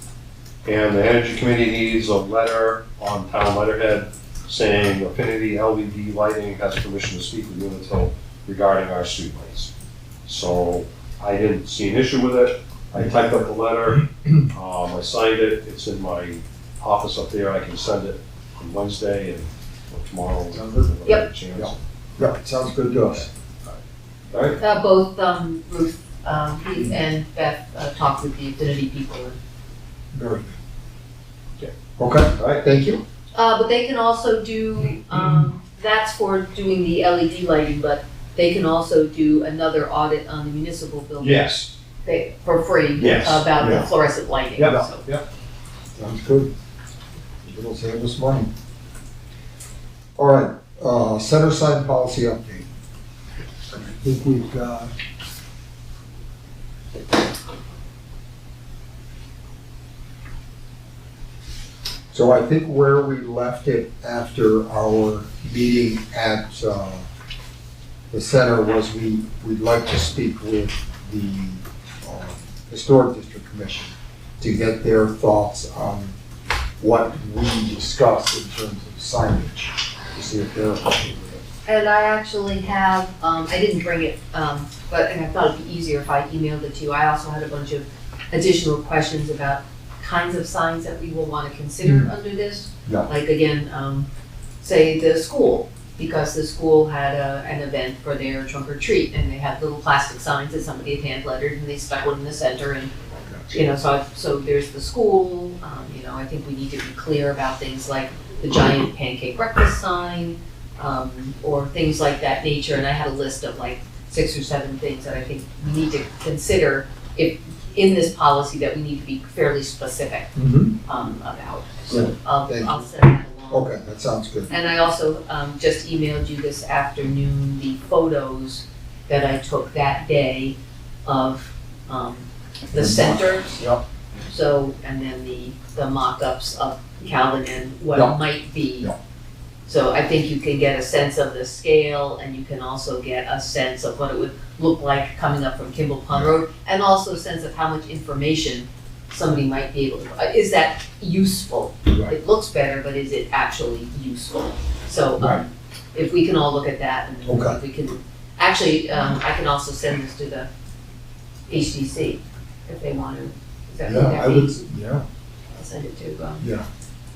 and the Energy Committee needs a letter on town letterhead saying Affinity LED Lighting has permission to speak with Unitil regarding our streetlights. So I didn't see an issue with it. I typed up the letter, um, I signed it, it's in my office up there, I can send it on Wednesday and or tomorrow. Sounds good. whenever I get a chance. Yep. Yeah, it sounds good to us. All right, uh, both, um, Ruth, um, Pete and Beth uh, talked with the Infinity people. Very Yeah. good. Okay, all right, thank you. Uh, but they can also do, um, that's for doing the LED lighting, but they can also do another audit on the municipal building. yes, They, for free. Yes. About the Yeah. fluorescent lighting, Yeah. so. Sounds good. It'll save us money. All right, uh, center sign policy update. And I think we've got. So I think where we left it after our meeting at, uh, the center was we, we'd like to speak with the, uh, historic district commission to get their thoughts on what we discussed in terms of signage, to see if they're okay with it. And I actually have, um, I didn't bring it, um, but, and I thought it'd be easier if I emailed it to you. I also had a bunch of additional questions about kinds of signs that we will wanna consider under this. Yeah. Like again, um, say the school, because the school had a, an event for their trunk or treat, and they had little plastic signs that somebody had hand lettered, and they stuck one in the center, and, you know, so, I- so there's the school, um, you know, I think we need to be clear about things like the giant pancake breakfast sign, um, or things like that nature, and I had a list of like six or seven things that I think we need to consider if, in this policy that we need to be fairly specific, um, about, so Good. I'll, Thank I'll send that along. Okay, that sounds good. And I also, um, just emailed you this afternoon, the photos that I took that day of, um, the center. Yep. So, and then the, the mock-ups of Calvin and what Yeah. it might be. Yeah. So I think you can get a sense of the scale and you can also get a sense of what it would look like coming up from Kimball Pond Road. And also a sense of how much information somebody might be able to, uh, is that useful? Right. It looks better, but is it actually useful? So, Right. um, if we can all look at that and Okay. if we can, actually, um, I can also send this to the HDC if they want to. Is that- Yeah, I that be- would, yeah, I'll send it to, um,